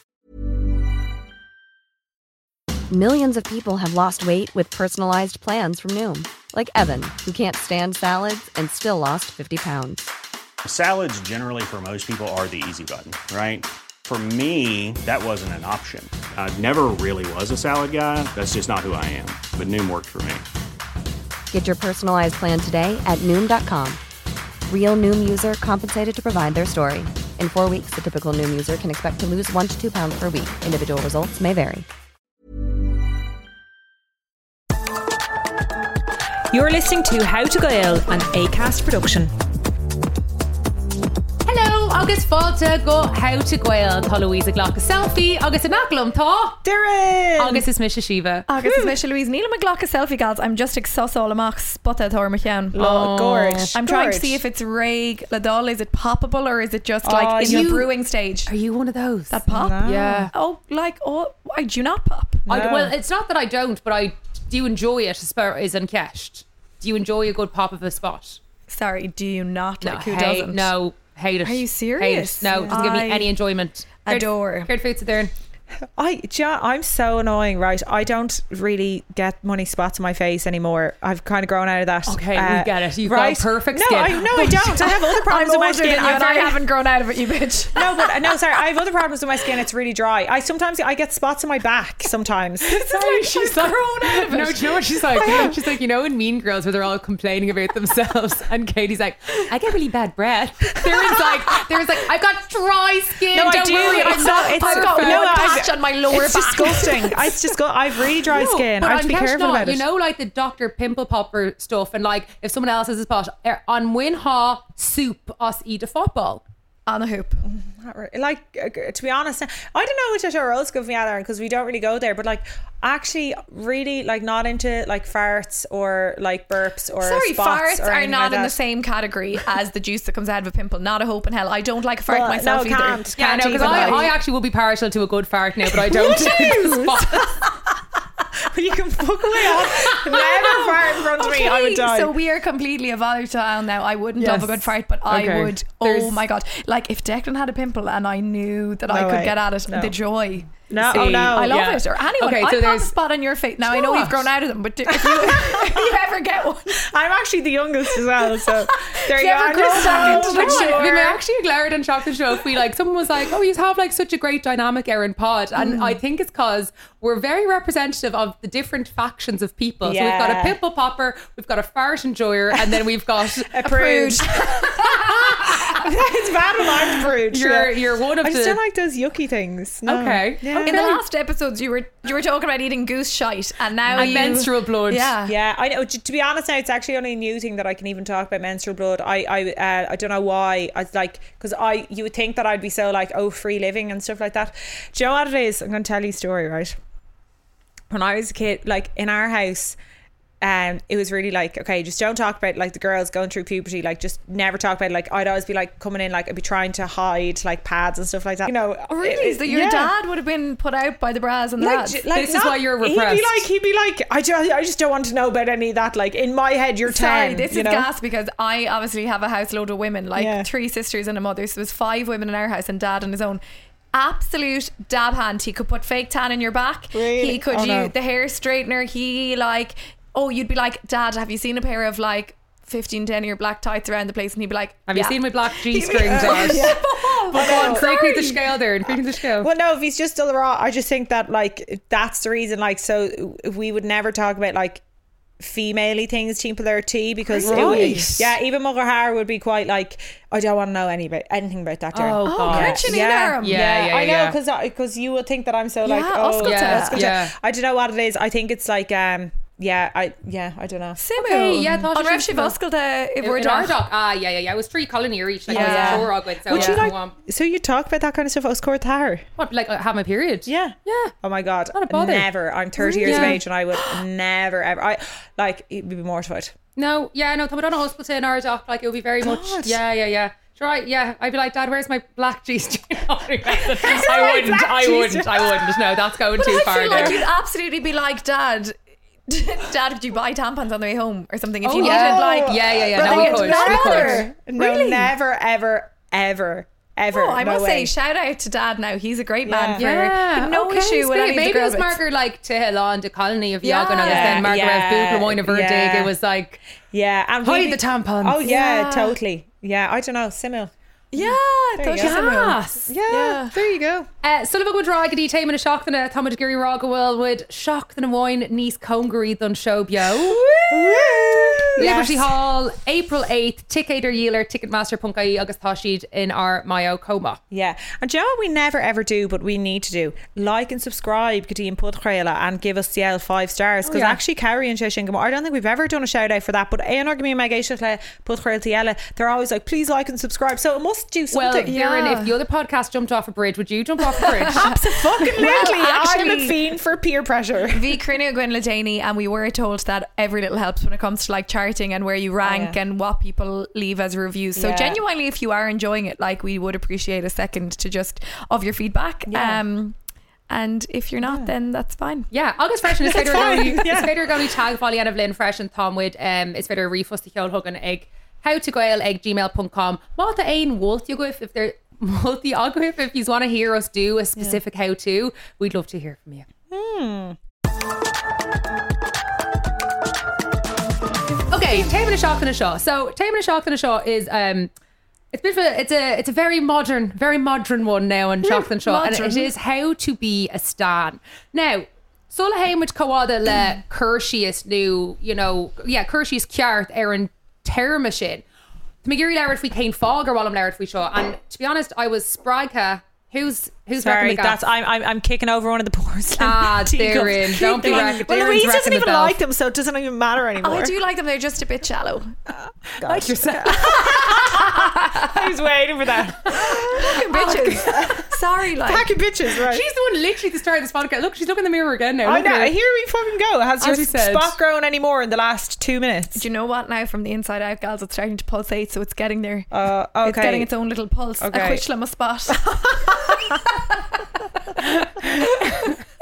Millions of people have lost weight with personalized plans from Noom, like Evan, who can't stand salads and still lost 50 pounds. Salads, generally, for most people, are the easy button, right? For me, that wasn't an option. I never really was a salad guy. That's just not who I am. But Noom worked for me. Get your personalized plan today at Noom.com. Real Noom user compensated to provide their story. In four weeks, the typical Noom user can expect to lose one to two pounds per week. Individual results may vary. You're listening to How to Gael, an ACAST production. Hello, agus fáilte go háte gil tá Louise gglach a selfie agus an nachlumm tá Darren! agus is mis sibh. Agus is mis Louise Neil McGlock a selfie gods. I'm just exhausted amach spotted or McCown. Oh, gorge. I'm trying to gorge. see if it's rag ladol. Is it poppable or is it just like Oh, in you- the brewing stage? Are you one of those? That pop? yeah. Oh, like oh, I do not pop. I, well, it's not that I don't, but I do enjoy it. As far as uncashed, do you enjoy a good pop of a spot? Sorry, do you not? Like who hate, doesn't? No, hate it. Are you Hate it. serious? No, it doesn't give me I any enjoyment. adore. Heard food there. I, do you know, I'm so annoying, right? I don't really get money spots on my face anymore. I've kind of grown out of that. Uh, Okay, we get it. You've got perfect no, skin. I, no, I don't. I have other I'm problems with my older than skin. you, and I very- haven't grown out of it, you bitch. No, but uh, no, sorry. I have other problems with my skin. It's really dry. I sometimes I get spots on my back. Sometimes. Sorry, she's like, out of no, do you know what she's like? She's like, you know, in Mean Girls where they're all complaining about themselves, and Katie's like, I get really bad breath. There is like, there is like, I've got dry skin. No, I don't do. Worry, It's I'm not- it's- perfect. got no, one I've- patch on my lower it's back. disgusting. It's just got. I've really dry No, skin. I have to be cash careful not, about it. You know, like the Dr. Pimple Popper stuff, and like if someone else has a spot, er, on win ha soup, us eat a football. on a hoop. Not re- like uh, to be honest, I don't know which of our old school from other because we don't really go there. But like, actually, really like not into like farts or like burps or Sorry, farts spots or are anything not like in the that. same category as the juice that comes out of a pimple. Not a hope in hell. I don't like a fart Well, myself Uh, no, either. can't, Yeah, can't no, even Because I, lie. I actually will be partial to a good fart now, but I don't. do spots. you can fuck away. On. Never fart in front of me. I would die. So we are completely a volatile now. I wouldn't Yes. have a good fart, but Okay. I would. There's- oh my god! Like if Declan had a pimple and I knew that I No could way. get at it, No. the joy. no, See, oh no, I love yeah. it. Or anyone. Okay, I so so there's- a spot on your face. Now I you know know we've what? grown out of them, but if you, if you ever get one, I'm actually the youngest as well. So there you go. Never I'm grow just back so into it. mature. Sure. We were actually glared and shocked at the show if we like someone was like, Oh, you have like such a great dynamic Erin pod. And Mm. I think it's cause we're very representative of the different factions of people. So we've got Yeah. a pimple popper, we've got a fart enjoyer, and then we've got A prude. it's bad alarm prude. You're- yeah. you're one of I just the- don't like those yucky things. No. Okay. Oh, Yeah. in the last episodes you were you were talking about eating goose shite, and now And you, menstrual blood. Yeah. Yeah, I know. To be honest, now it's actually only a new thing that I can even talk about menstrual blood. I, I, uh, I don't know why. I was like because I, you would think that I'd be so like oh free living and stuff like that. Do you know what it is? I'm going to tell you a story. Right, when I was a kid, like in our house. Um, it was really like okay, just don't talk about like the girls going through puberty. Like, just never talk about it. like I'd always be like coming in like I'd be trying to hide like pads and stuff like that. You know, Oh, Really? it- so your yeah dad would have been put out by the bras and lads. j- This is why you're repressed. He'd be like, he'd be like, I just, I just don't want to know about any of that. Like in my head, you're Sorry, ten. this you is know? gas because I obviously have a house load of women, like Yeah. three sisters and a mother. So there was five women in our house and dad on his own. Absolute dab hand. He could put fake tan in your back. Really? He could Oh, use no. the hair straightener. He like, oh, you'd be like, Dad, have you seen a pair of like 15, 10 year black tights around the place? And he'd be like, Have you "Yeah." seen my black G strings on? But go I'm on, creeping the sorry. scale there and creeping the scale. Well, no, if he's just still raw, I just think that like that's the reason. Like, so we would never talk about like femaly things, people or tea, because it would- Right. yeah, even Mugger Har would be quite like, I don't want to know any about anything about that. Darren. Oh, Oh, God. can't you neither? yeah, Yeah, yeah, I know yeah. because because you would think that I'm so like, Yeah, oh, Oscar yeah, test. Oscar Yeah. test. I don't know what it is. I think it's like um. yeah, I yeah, I don't know. Simu. Okay, yeah, I thought On it Rev was Simu. Shivoskalda, if In we're dark. Ardagh. Ah, yeah, yeah, yeah. It was three colony each. Like, Yeah. I was sure of it. So, Would yeah, you go on. like? So you talk about that kind of stuff? oh, I was scored her. What, like, I have my period? Yeah. Yeah. Oh my god. Not a bother. Never. I'm 30 years Yeah. of age and I would never ever. I like you'd be mortified. No, yeah, no, coming on a hospital in Ardagh, like, it would be very much. God. Yeah, yeah, yeah. Sure, I, yeah. I'd be like, Dad, where's my black cheese? Do you know what I mean? my I wouldn't. black I cheese? wouldn't. I wouldn't. No, that's going too I far feel there. like you'd absolutely be like, Dad, Dad, did you buy tampons on the way home or something? If Oh, you yeah. needed, like, Yeah, yeah, yeah. But No, they we would could. not We could. bother. No, Really? never, ever, ever, ever. Oh, I no must say, way. shout out to Dad now. He's a great Yeah. man for no okay, issue with sweet. any of the Maybe it girl was bits. marker like to hell on the colony of Yeah. Yagan on the Yeah, then marker yeah, of Bucla Verdig. yeah. It was like yeah, and Hide really- the tampons. Oh yeah, Yeah. totally. Yeah, I don't know. Simil. Yeah, There you go. Yes. Yeah, Yeah. there you go. Uh, Sullivan go Ragadi Tame and a shock than a Thomas Giri Rogawell would shock than a wine niece Congery than Showbio. Liberty Hall, April 8th, Ticketer Yeeler, Ticketmaster.ie, August Tashid in our Mayo Coma. Yeah. And do you know what we never ever do, but we need to do? Like and subscribe, Kadeem Pudchrela, and give us the L five stars. Because yeah. actually, Carrie and Shishingamore, I don't think we've ever done a shout out for that, but Aonar Gami Magisha Pudchrela Tiela, they're always like, please like and subscribe. So it must do Well, something. Kieran, Yeah. if the other podcast jumped off a bridge, would you jump off a bridge? Absolutely. I'm a actually- fiend for peer pressure. V. Crinio Gwen Lataney, and we were told that every little helps when it comes to like charting and where you rank Oh, yeah. and what people leave as reviews. So Yeah. genuinely, if you are enjoying it, like we would appreciate a second to just of your feedback. Yeah. Um, and if you're not, then that's fine. Yeah, August Fresh and Isfader fine, Gowdy. yeah. Isfader Gowdy Tag Folly and Evelyn Fresh and Tom Wood. Um, Isfader Refus the Kjol Hug and Egg. How to Gael Egg gmail.com. Martha Ain Wolthugif if they're Multi Ogwif, if you want to hear us do a specific how to, we'd love to hear from you. Hmm. Okay, Tame and a Shock and a Shaw. So Tame and a Shock and a Shaw is um it's a bit of a it's a it's a very modern, very modern one now on Shock and Shaw. And it modern. is how to be a stan. Now, Solheim with Kawada le Curtius new, you know, yeah, Curtius Kiarth Aaron Termashin. McGeary Larrett we Kane Fog or Wallum Larrett we Shaw. And to be honest, I was Spraga. Who's who's Sorry, repping the that's gaff? I'm, I'm I'm kicking over one of the porcelain. Ah, teacups. Darren, don't be Well, rack- Well, Darren's Louise racking doesn't the Oh, even bell. like them, so it doesn't even matter anymore. Oh, I do like them. They're just a bit shallow. like yourself. I was waiting for that. Fucking bitches. Sorry, like Oh, Pack of bitches, right? She's the one literally at the start of this podcast. Look, she's looking in the mirror again now. I Look at know. her. Here we fucking go. Has As we your said. spot grown anymore in the last two minutes? Do you know what now? From the inside out, gals, it's starting to pulsate, so it's getting there. Uh, It's okay. getting its own little pulse. A Okay. quichla must spot.